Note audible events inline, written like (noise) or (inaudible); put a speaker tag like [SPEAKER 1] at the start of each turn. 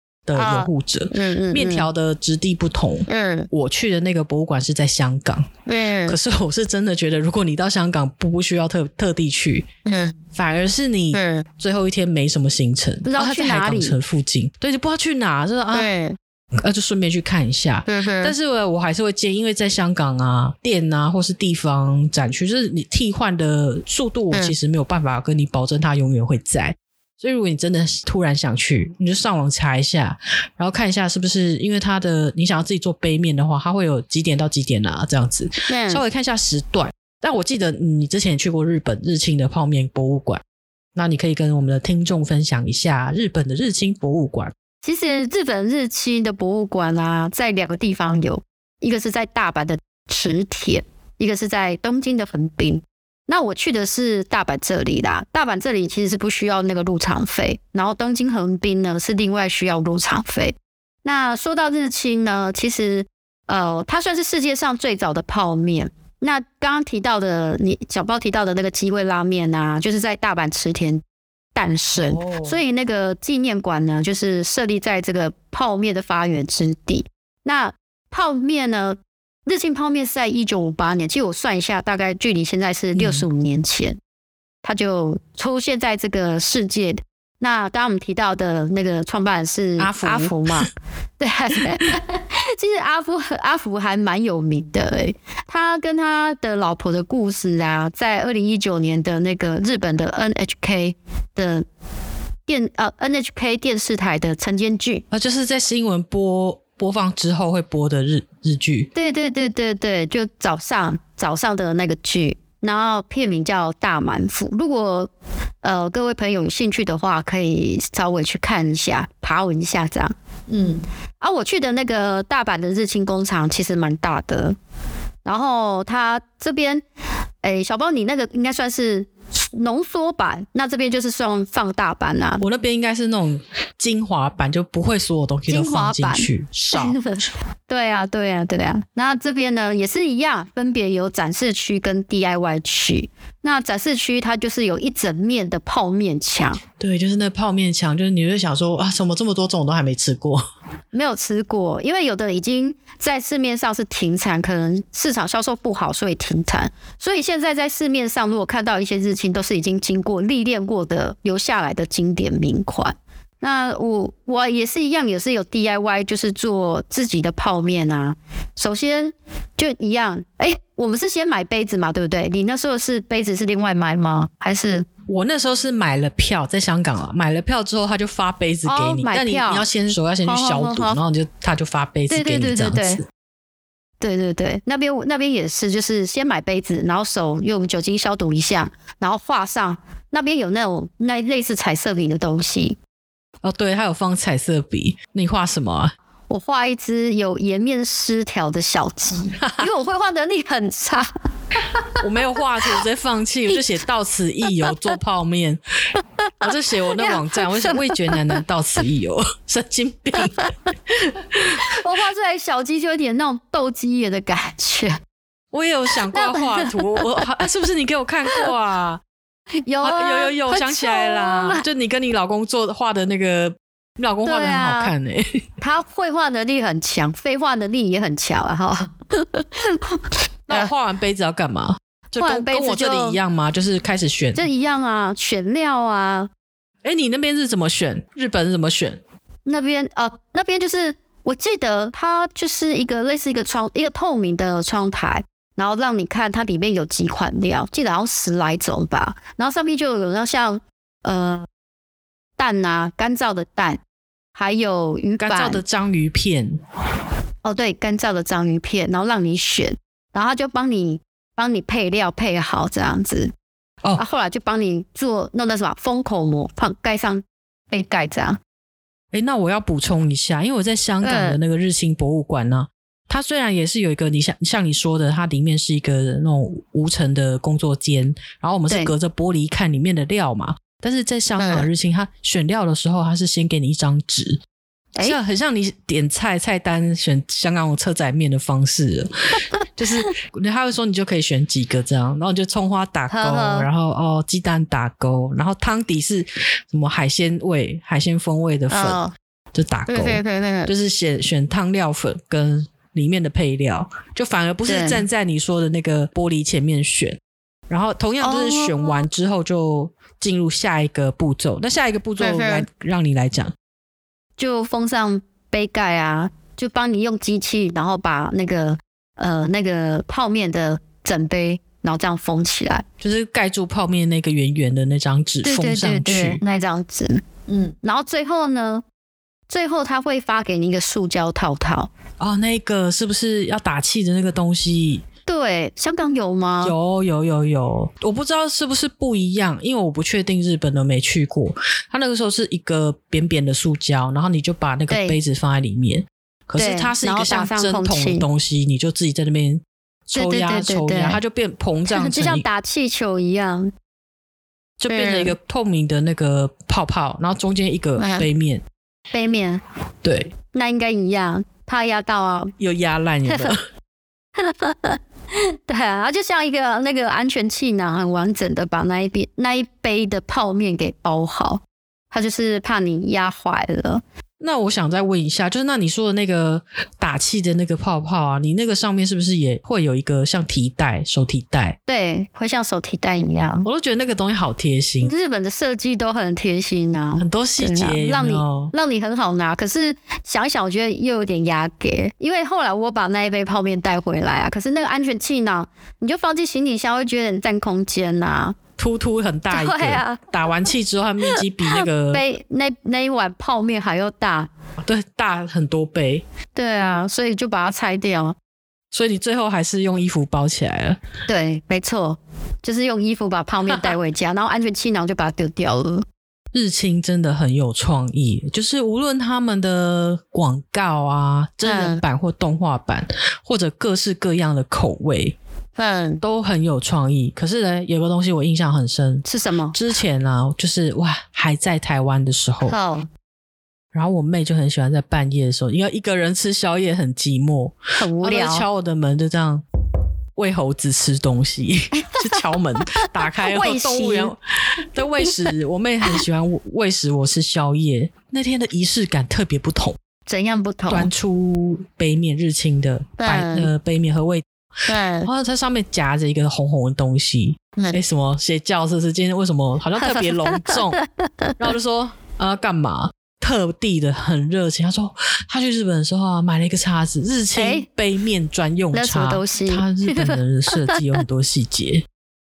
[SPEAKER 1] 的
[SPEAKER 2] 哦
[SPEAKER 1] 拥护者，
[SPEAKER 2] 嗯嗯，嗯
[SPEAKER 1] 面，条的质地不同。
[SPEAKER 2] 嗯
[SPEAKER 1] 我去的那个博物馆是在香港，
[SPEAKER 2] 嗯
[SPEAKER 1] 可是我是真的觉得，如果你到香港不不需要特特地去，
[SPEAKER 2] 嗯
[SPEAKER 1] 反而是你
[SPEAKER 2] 嗯，
[SPEAKER 1] 最后一天没什么行程，
[SPEAKER 2] 不知道
[SPEAKER 1] 啊他
[SPEAKER 2] 去
[SPEAKER 1] 在海
[SPEAKER 2] 哪
[SPEAKER 1] 港
[SPEAKER 2] 里
[SPEAKER 1] 城附近，对，就不知道去哪，就是啊，嗯
[SPEAKER 2] 对，嗯
[SPEAKER 1] 呃，就顺便去看一下。
[SPEAKER 2] 对对，
[SPEAKER 1] 但是我我还是会建议，因为在香港啊、店啊，或是地方展区，就是你替换的速度，
[SPEAKER 2] 嗯
[SPEAKER 1] 其实没有办法跟你保证它永远会在。所以，如果你真的突然想去，你就上网查一下，然后看一下是不是因为它的你想要自己做杯面的话，它会有几点到几点啊这样子，
[SPEAKER 2] 嗯
[SPEAKER 1] 稍微看一下时段。但我记得你之前也去过日本日清的泡面博物馆，那你可以跟我们的听众分享一下日本的日清博物馆。
[SPEAKER 2] 其实日本日期的博物馆啊，在两个地方有，一个是在大阪的池田，一个是在东京的横滨。那我去的是大阪这里啦，大阪这里其实是不需要那个入场费，然后东京横滨呢是另外需要入场费。那说到日清呢，其实呃，它算是世界上最早的泡面。那刚刚提到的，你小包提到的那个鸡味拉面啊，就是在大阪池田诞生。所
[SPEAKER 1] 以
[SPEAKER 2] 以那个纪念馆呢，就是设立在这个泡面的发源之地。那泡面呢，日清泡面是在一九五八年，其实我算一下，大概距离现在是
[SPEAKER 1] 嗯
[SPEAKER 2] 六十五年前，它就出现在这个世界。那刚刚我们提到的那个创办人是
[SPEAKER 1] 阿福
[SPEAKER 2] 阿福嘛？
[SPEAKER 1] (laughs)
[SPEAKER 2] 对， (laughs) 阿福其实阿福阿福还蛮有名的诶、他跟他的老婆的故事啊，在二零一九年的那个日本的 NHK 的电呃 NHK 电视台的晨间剧，
[SPEAKER 1] 啊，就是在新闻播播放之后会播的日日剧。
[SPEAKER 2] 对对对对对，就早上早上的那个剧，然后片名叫《大满腹》。如果呃各位朋友有兴趣的话，可以稍微去看一下，爬文一下这样。
[SPEAKER 1] 嗯，
[SPEAKER 2] 啊，我去的那个大阪的日清工厂其实蛮大的，然后它这边，哎、小包你那个应该算是浓缩版，那这边就是算放大版啦、
[SPEAKER 1] 我那边应该是那种精华版，就不会所有东西都放进去，少
[SPEAKER 2] (laughs) 对啊，对啊，对啊。那这边呢也是一样，分别有展示区跟 DIY 区。那展示区它就是有一整面的泡面墙，
[SPEAKER 1] 对，就是那泡面墙，就是你会想说啊，怎么这么多种都还没吃过？
[SPEAKER 2] 没有吃过，因为有的已经在市面上是停产，可能市场销售不好，所以停产。所以现在在市面上，如果看到一些日清，都是已经经过历练过的留下来的经典名款。那我我也是一样，也是有 DIY，就是做自己的泡面啊。首先就一样，哎、我们是先买杯子嘛，对不对？你那时候是杯子是另外买吗？还是
[SPEAKER 1] 我那时候是买了票，在香港啊，买了票之后他就发杯子给
[SPEAKER 2] 哦
[SPEAKER 1] 你，
[SPEAKER 2] 买
[SPEAKER 1] 但你你
[SPEAKER 2] 票
[SPEAKER 1] 要先手要先去消毒，
[SPEAKER 2] 好好好好
[SPEAKER 1] 然后你就他就发杯子给
[SPEAKER 2] 对对对
[SPEAKER 1] 你这样子。
[SPEAKER 2] 对对对对，那边那边也是，就是先买杯子，然后手用酒精消毒一下，然后画上。那边有那种那类似彩色笔的东西，
[SPEAKER 1] 哦，对，他有放彩色笔，你画什么、啊？
[SPEAKER 2] 我画一只有颜面失调的小鸡，因为我绘画能力很差。
[SPEAKER 1] (laughs) 我没有画出，我直接放弃，我就写到此一游做泡面，我就写我那网站， (laughs) 我就写味觉男能到此一游， (laughs) 神经病。
[SPEAKER 2] 我画出来小鸡就有点那种斗鸡眼的感觉。
[SPEAKER 1] 我也有想过要画图，我啊是不是你给我看过 (laughs) 啊？
[SPEAKER 2] 有啊
[SPEAKER 1] 有有有，我想起来啦，。就你跟你老公做画的那个，你老公画的很好 (laughs) 看诶、
[SPEAKER 2] 他绘画能力很强，绘画能力也很强啊哈。
[SPEAKER 1] 那我画完杯子要干嘛？就
[SPEAKER 2] 画完
[SPEAKER 1] 跟
[SPEAKER 2] 杯子
[SPEAKER 1] 跟我这
[SPEAKER 2] 就
[SPEAKER 1] 里一样吗？就是开始选。
[SPEAKER 2] 这一样啊，选料啊，
[SPEAKER 1] 哎，你那边是怎么选？日本是怎么选？
[SPEAKER 2] 那边呃，那边就是我记得它就是一个类似一个窗，一个透明的窗台，然后让你看它里面有几款料，记得好像十来种吧。然后上面就有那像呃蛋啊，干燥的蛋，还有鱼板
[SPEAKER 1] 干燥的章鱼片，
[SPEAKER 2] 哦，对，干燥的章鱼片，然后让你选，然后他就帮你帮你配料配好这样子。
[SPEAKER 1] 哦
[SPEAKER 2] 啊，后来就帮你做弄那什么封口膜，放盖上杯盖这样。
[SPEAKER 1] 哎，那我要补充一下，因为我在香港
[SPEAKER 2] 嗯
[SPEAKER 1] 的那个日清博物馆呢、它虽然也是有一个你像像你说的，它里面是一个那种无尘的工作间，然后我们
[SPEAKER 2] 对
[SPEAKER 1] 是隔着玻璃看里面的料嘛。但是在香港的
[SPEAKER 2] 嗯
[SPEAKER 1] 日清，它选料的时候，它是先给你一张纸，
[SPEAKER 2] 哎
[SPEAKER 1] 像很像你点菜菜单选香港车仔面的方式
[SPEAKER 2] (laughs)
[SPEAKER 1] 了，就是他会说你就可以选几个这样，然后你就葱花打勾，
[SPEAKER 2] 呵呵
[SPEAKER 1] 然后哦鸡蛋打勾，然后汤底是什么海鲜味、海鲜风味的粉，
[SPEAKER 2] 哦
[SPEAKER 1] 就打勾，
[SPEAKER 2] 对对，
[SPEAKER 1] 就是选选汤料粉跟里面的配料，就反而不
[SPEAKER 2] 对
[SPEAKER 1] 是站在你说的那个玻璃前面选。然后同样就是选完之后就进入下一个步骤，那下一个步骤
[SPEAKER 2] 对对
[SPEAKER 1] 来让你来讲，
[SPEAKER 2] 就封上杯盖啊，就帮你用机器，然后把那个呃那个泡面的整杯，然后这样封起来，
[SPEAKER 1] 就是盖住泡面那个圆圆的那张纸
[SPEAKER 2] 对
[SPEAKER 1] 封
[SPEAKER 2] 对对
[SPEAKER 1] 上
[SPEAKER 2] 对
[SPEAKER 1] 去，，
[SPEAKER 2] 那张纸，嗯，然后最后呢，最后他会发给你一个塑胶套套，
[SPEAKER 1] 哦，那个是不是要打气的那个东西？
[SPEAKER 2] 对，香港有吗？
[SPEAKER 1] 有有有有，啊我不知道是不是不一样，因为我不确定日本的没去过。它那个时候是一个扁扁的塑胶，然后你就把那个
[SPEAKER 2] 对
[SPEAKER 1] 杯子放在里面，可是
[SPEAKER 2] 对
[SPEAKER 1] 它是一
[SPEAKER 2] 然
[SPEAKER 1] 个
[SPEAKER 2] 后
[SPEAKER 1] 像
[SPEAKER 2] 打上
[SPEAKER 1] 针
[SPEAKER 2] 空
[SPEAKER 1] 筒的
[SPEAKER 2] 气
[SPEAKER 1] 东西，你就自己在那边抽
[SPEAKER 2] 对对
[SPEAKER 1] 压
[SPEAKER 2] 对对
[SPEAKER 1] 抽
[SPEAKER 2] 对
[SPEAKER 1] 压，它就变膨胀
[SPEAKER 2] (laughs) 就
[SPEAKER 1] 成
[SPEAKER 2] 像
[SPEAKER 1] 一
[SPEAKER 2] 打气球一样，
[SPEAKER 1] 就变成一个透明的那个泡泡，然后中间一个
[SPEAKER 2] 嗯
[SPEAKER 1] 杯面，
[SPEAKER 2] 杯面
[SPEAKER 1] 对，
[SPEAKER 2] 那应该一样，怕压到啊，
[SPEAKER 1] 又压烂有没
[SPEAKER 2] (laughs)
[SPEAKER 1] 有？
[SPEAKER 2] 对啊，它就像一个那个安全气囊，很完整的把那一杯那一杯的泡面给包好，它就是怕你压坏了。
[SPEAKER 1] 那我想再问一下，就是那你说的那个打气的那个泡泡啊，你那个上面是不是也会有一个像提袋、手提袋？
[SPEAKER 2] 对，会像手提袋一样。
[SPEAKER 1] 我都觉得那个东西好贴心，
[SPEAKER 2] 日本的设计都很贴心啊，
[SPEAKER 1] 很多细
[SPEAKER 2] 嗯对
[SPEAKER 1] 节
[SPEAKER 2] 啊，
[SPEAKER 1] 有
[SPEAKER 2] 让
[SPEAKER 1] 没
[SPEAKER 2] 你
[SPEAKER 1] 有？
[SPEAKER 2] 让你很好拿。可是想一想，我觉得又有点压给，因为后来我把那一杯泡面带回来啊，可是那个安全气囊你就放进行李箱，会觉得很占空间啊呐、
[SPEAKER 1] 突突很大一个，
[SPEAKER 2] 对啊
[SPEAKER 1] 打完气之后，它面积比那
[SPEAKER 2] (laughs)
[SPEAKER 1] 个
[SPEAKER 2] 杯那那一碗泡面还要大。
[SPEAKER 1] 对大很多倍，
[SPEAKER 2] 对啊，所以就把它拆掉。啊
[SPEAKER 1] 所以你最后还是用衣服包起来了。
[SPEAKER 2] 对，没错，就是用衣服把泡面带回家，然后安全气囊就把它丢掉了。
[SPEAKER 1] 日清真的很有创意，就是无论他们的广告啊、真人版或动画版，或者各式各样的口味，
[SPEAKER 2] 嗯，
[SPEAKER 1] 都很有创意。可是呢，有个东西我印象很深，
[SPEAKER 2] 是什么？
[SPEAKER 1] 之前啊，就是哇还在台湾的时候，
[SPEAKER 2] 好，
[SPEAKER 1] 然后我妹就很喜欢在半夜的时候，因为一个人吃宵夜很寂寞，
[SPEAKER 2] 很无聊
[SPEAKER 1] 她。就敲我的门就这样。喂猴子吃东西， (laughs) 就敲门打开，
[SPEAKER 2] 喂食
[SPEAKER 1] 动物园对喂食。我妹很喜欢我喂食，我吃宵夜。那天的仪式感特别不同，
[SPEAKER 2] 怎样不同？
[SPEAKER 1] 端出杯面日清的白
[SPEAKER 2] 嗯
[SPEAKER 1] 呃杯面和味，
[SPEAKER 2] 对
[SPEAKER 1] 然，后它上面夹着一个红红的东西，
[SPEAKER 2] 嗯
[SPEAKER 1] 哎，什么邪教是不是？今天为什么好像特别隆
[SPEAKER 2] (laughs)
[SPEAKER 1] 重？然后我就说啊，干嘛？特地的很热情，他说他去日本的时候啊，买了一个叉子，日清
[SPEAKER 2] 哎
[SPEAKER 1] 杯面专用
[SPEAKER 2] 那什
[SPEAKER 1] 叉。
[SPEAKER 2] 么东西
[SPEAKER 1] 他日本人的设计有很多细
[SPEAKER 2] (laughs)
[SPEAKER 1] 节，